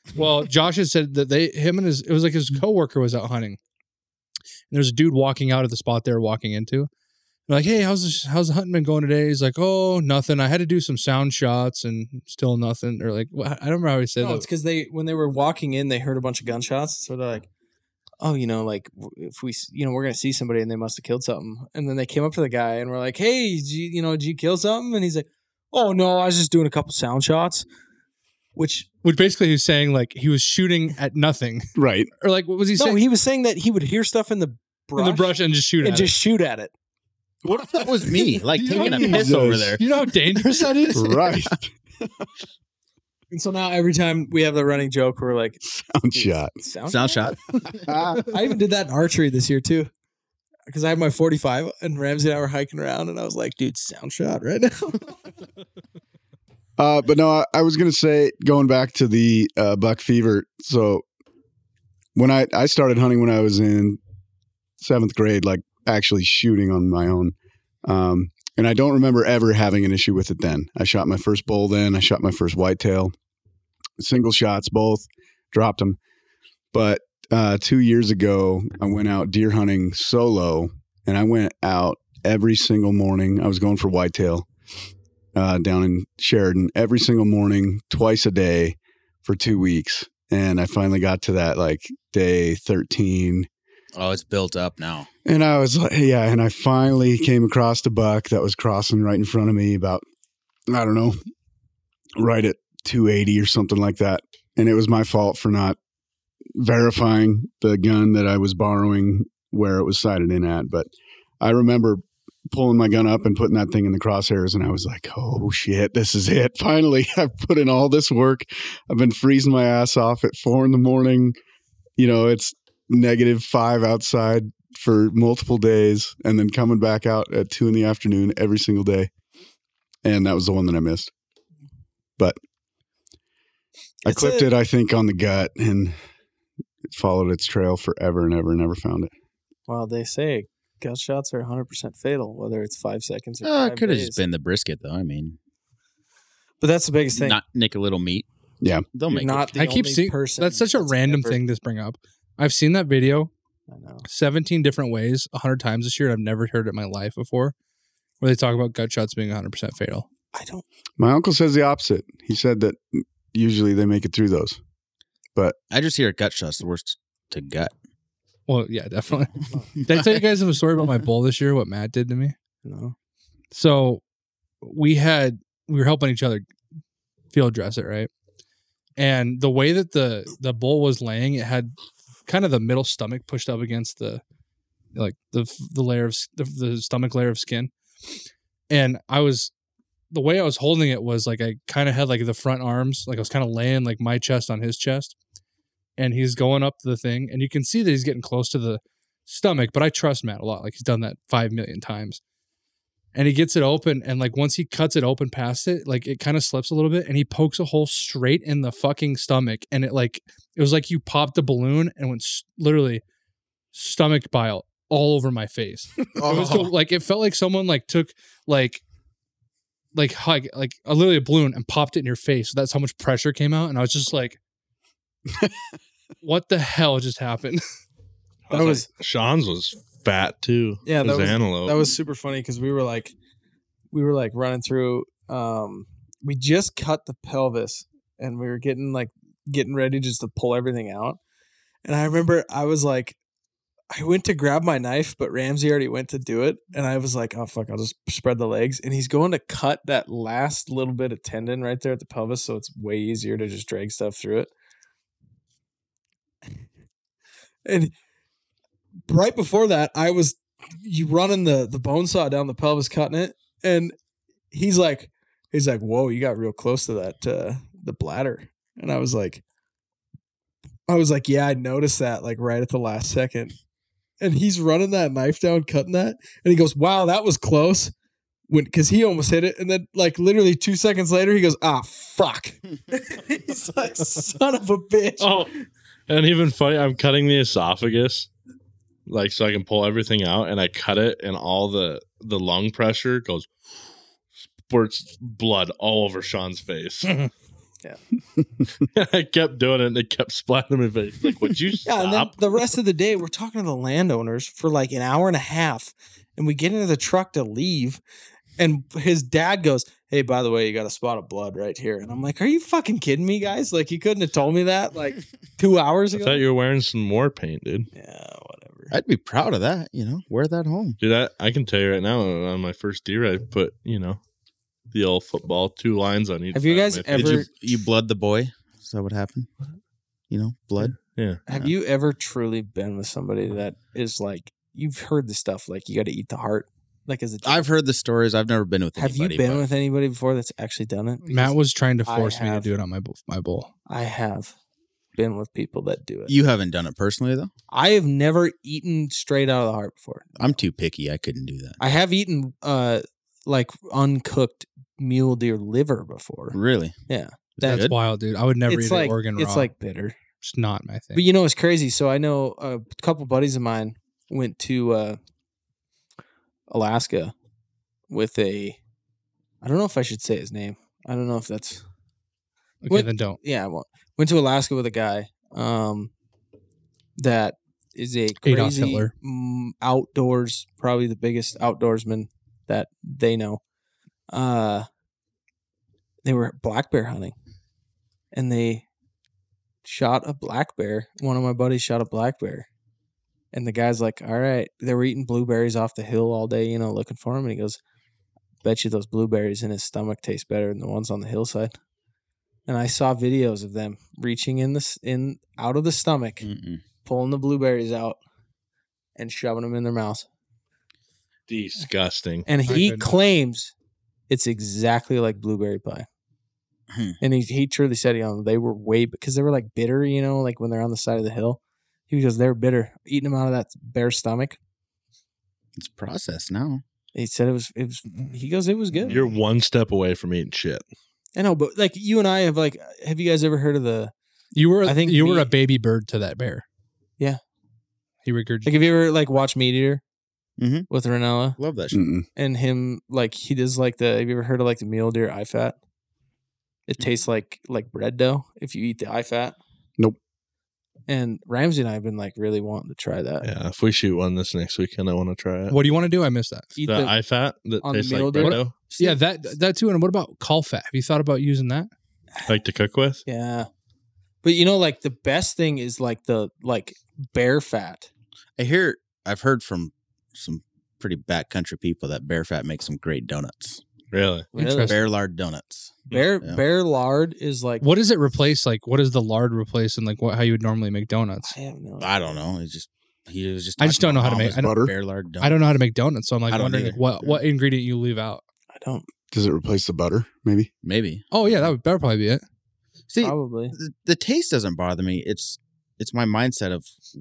Well, Josh had said that they him and his it was like Mm-hmm. his coworker was out hunting. And there's a dude walking out of the spot they were walking into. They're like, hey, how's this, how's the hunting been going today? He's like, oh, nothing. I had to do some sound shots and still nothing. Or like, wha- I don't remember how he said no, that. it's because they when they were walking in, they heard a bunch of gunshots, so they're like, oh, you know, like w- if we, s- you know, we're gonna see somebody and they must have killed something. And then they came up to the guy and we're like, hey, did you, you know, did you kill something? And he's like, oh no, I was just doing a couple sound shots, which Which basically he's saying like he was shooting at nothing, Right. or like what was he no, saying? he was saying that he would hear stuff in the brush, in the brush and just shoot and at just shoot at it. What if that was me, like You taking a know, piss over Jesus. there? it. You know how dangerous that is. Right. And so now every time we have the running joke, we're like, Sound shot. sound, Sound shot. Ah, I even did that in archery this year too. Because I had my 45 and Ramsey and I were hiking around and I was like, dude, sound shot right now. Uh, but no, I, I was gonna say going back to the uh, buck fever. So when I I started hunting when I was in seventh grade, like actually shooting on my own, um, and I don't remember ever having an issue with it. Then I shot my first bull. Then I shot my first whitetail, single shots both, dropped them. But uh, two years ago, I went out deer hunting solo, and I went out every single morning. I was going for whitetail uh, down in Sheridan every single morning, twice a day for two weeks. And I finally got to that like day 13. Oh, it's built up now. And I was like, yeah. And I finally came across the buck that was crossing right in front of me about, I don't know, right at 280 or something like that. And it was my fault for not verifying the gun that I was borrowing where it was sighted in at. But I remember pulling my gun up and putting that thing in the crosshairs. And I was like, oh shit, this is it. Finally, I've put in all this work. I've been freezing my ass off at four in the morning. You know, it's negative five outside for multiple days and then coming back out at two in the afternoon every single day. And that was the one that I missed. But I It's clipped a- it, I think, on the gut and it followed its trail forever and ever and never found it. well, they say gunshots are 100% fatal, whether it's five seconds or Uh, five it could have days. just been the brisket, though. I mean, But that's the biggest thing. not nick a little meat. Yeah. they'll You're make not it. the I keep only seeing person that's such a random ever- thing to bring up. I've seen that video I know. 17 different ways 100 times this year and i've never heard it in my life before where they talk about gut shots being 100% fatal I don't. My uncle says the opposite. He said that usually they make it through those. I just hear gut shots the worst to gut. well yeah definitely did i tell you guys of a story about my bull this year what matt did to me No. so we had we were helping each other field dress it right and the way that the the bull was laying it had kind of the middle stomach pushed up against the like the the layer of s- the, the stomach layer of skin and i was the way i was holding it was like i kind of had like the front arms like i was kind of laying like my chest on his chest and he's going up the thing and you can see that he's getting close to the stomach but i trust matt a lot like he's done that 5 million times and he gets it open and like once he cuts it open past it like it kind of slips a little bit and he pokes a hole straight in the fucking stomach and it like it was like you popped a balloon and went s literally stomach bile all over my face it was so, like it felt like someone like took like like hug like a literally a balloon and popped it in your face that's how much pressure came out and i was just like what the hell just happened I That was like, Sean's was fat too. Yeah, that His was- antelope. that was super funny because we were like we were like running through um we just cut the pelvis and we were getting like getting ready just to pull everything out and i remember i was like i went to grab my knife but ramsey already went to do it and i was like oh fuck i'll just spread the legs and he's going to cut that last little bit of tendon right there at the pelvis so it's way easier to just drag stuff through it and right before that i was you running the the bone saw down the pelvis, cutting it, and he's like, he's like, "Whoa, you got real close to that uh, the bladder," and I was like, I was like, "Yeah, I noticed that like right at the last second. and he's running that knife down, cutting that, and he goes, "Wow, that was close." When, cause he almost hit it, and then like literally two seconds later, he goes, "Ah, fuck!" He's like, "Son of a bitch!" Oh, and even funny, I'm cutting the esophagus, like so I can pull everything out, and I cut it, and all the the lung pressure goes spurts blood all over Sean's face. Yeah. I kept doing it, and it kept splattering my face. Like, would you Yeah, and then stop? the rest of the day, we're talking to the landowners for like an hour and a half, and we get into the truck to leave, and his dad goes, hey, by the way, you got a spot of blood right here. And I'm like, are you fucking kidding me, guys? Like, you couldn't have told me that like two hours I ago. thought you were wearing some war paint, dude. yeah, whatever. I'd be proud of that. You know, wear that home. Dude, I, I can tell you right now on my first deer, I put, you know, the old football, two lines on each. Have you side of guys my face. ever- Did you, you blood the boy? Is that what happened? You know, blood. Have you ever truly been with somebody that is like you've heard the stuff like you got to eat the heart? Like as a I've heard the stories. I've never been with. have you anybody, been but- with anybody before that's actually done it? Matt was trying to I force me to have- do it on my bo- my bowl. I have been with people that do it. You haven't done it personally though. I have never eaten straight out of the heart before. I'm too picky. I couldn't do that. I have eaten uh like uncooked mule deer liver before. Really? Yeah. That That's good? wild, dude. I would Mm. never it's eat like an Oregon raw. it's like bitter. it's not my thing. But you know it's crazy. So I know a couple buddies of mine went to uh Alaska with a I don't know if I should say his name. I don't know if that's okay, what- then don't. yeah, I won't. Went to Alaska with a guy um that is a Adolf crazy Hitler. mm, outdoors, probably the biggest outdoorsman that they know. Uh they were black bear hunting and they shot a black bear. One of my buddies shot a black bear. And the guy's like, "All right, they were eating blueberries off the hill all day, you know, looking for him." And he goes, "Bet you those blueberries in his stomach taste better than the ones on the hillside." And I saw videos of them reaching in this in out of the stomach, Mm-mm. pulling the blueberries out, and shoving them in their mouth. Disgusting. And My he goodness. claims it's exactly like blueberry pie. Hmm. And he, he truly said, you know, they were way because they were like bitter, you know, like when they're on the side of the hill. He goes, they're bitter, eating them out of that bare stomach. It's processed now. He said it was, it was. He goes, it was good. You're one step away from eating shit. I know, but like you and I have like, have you guys ever heard of the? You were I I think think you were me- a baby bird to that bear. Yeah. He regurgitated. Like, have you ever like watched Meat Eater Mhm. with Ranella Love that. Shit. Mm-mm. and him? Like he does like the. Have you ever heard of like the mule deer eye fat? It tastes like like bread dough if you eat the eye fat. Nope. And Ramsey and I have been like really wanting to try that. Yeah. If we shoot one this next weekend, I want to try it. What do you want to do? I missed that. Eat the, the- eye fat that on the tastes like mule deer? What- Birdo, Yeah, that that too. And what about call fat? Have you thought about using that? like to cook with. yeah. But you know, like the best thing is like the like bear fat. I hear. I've heard from some pretty backcountry people that bear fat makes some great donuts. Really? Really? Interesting. Bear lard donuts. Bear Yeah. bear lard is like What does it replace? Like, what does the lard replace? And like, what how you would normally make donuts? I have no I don't know. It's just he was just. I just don't talking know about how to make- Mama's I don't- Butter? bear lard donuts. I don't know how to make donuts, so I'm I like don't wondering either. like, what Yeah. what ingredient you leave out. I don't Does it replace the butter? Maybe. Maybe. Oh yeah, that would that would probably be it. See, probably. the, the taste doesn't bother me. It's it's my mindset of